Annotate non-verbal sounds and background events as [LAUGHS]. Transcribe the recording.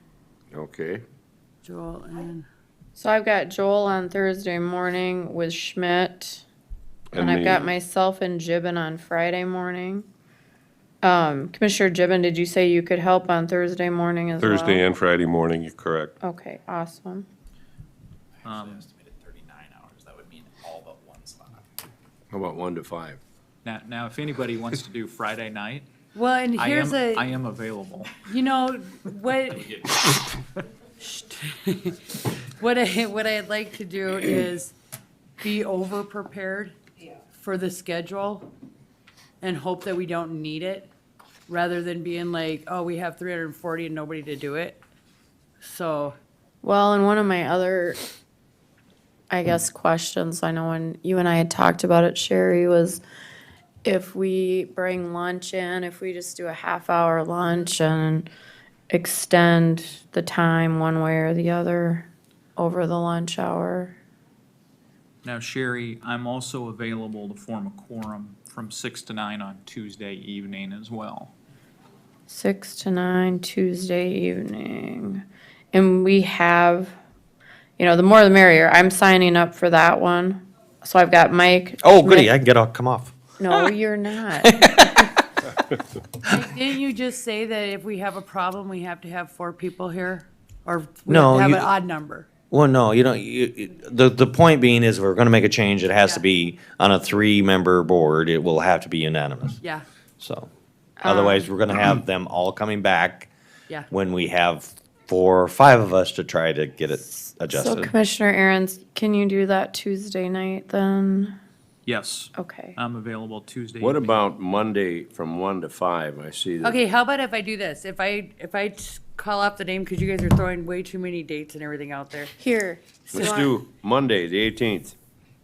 Okay. Joel and, So I've got Joel on Thursday morning with Schmidt, and I've me. got myself and Gibbon on Friday morning. Um, Commissioner Gibbon, did you say you could help on Thursday morning as well? Thursday and Friday morning, you're correct. Okay, awesome. Um, estimated 39 hours. That would mean all but one slot. How about one to five? Now, now, if anybody wants to do Friday night, well, and I here's am, I a, am available. you know, [LAUGHS] what, [LAUGHS] what I, what I'd like to do is be over-prepared for the schedule and hope that we don't need it, rather than being like, oh, we have three hundred and forty and nobody to do it. So, Well, and one of my other, I guess, questions, I know when you and I had talked about it, Sherry, was if we bring lunch in, if we just do a half hour lunch and extend the time one way or the other over the lunch hour. Now, Sherry, I'm also available to form a quorum from six to nine on Tuesday evening as well. Six to nine Tuesday evening. And we have, you know, the more the merrier. I'm signing up for that one. So I've got Mike. Oh, goody, Schmidt- I can get off, come off. No, you're [LAUGHS] not. didn't you just say that if we have a problem, we have to have four people here? Or we have No, to have you- an odd number? Well, no, you don't, you, you- the, the point being is if we're gonna make a change, it has to Yeah. be on a three-member board, it will have to be unanimous, Yeah, Um, so. Otherwise, we're [CLEARS THROAT] gonna have them all coming back yeah. when we have four or five of us to try to get it So adjusted. Commissioner Aaron's, can you do that Tuesday night then? Yes, Okay. I'm available Tuesday. What evening. about Monday from one to five? I see that. Okay, how about if I do this? If I, if I just call off the name, because you guys are throwing way too many dates and everything out there. Here. Let's do Monday, the eighteenth.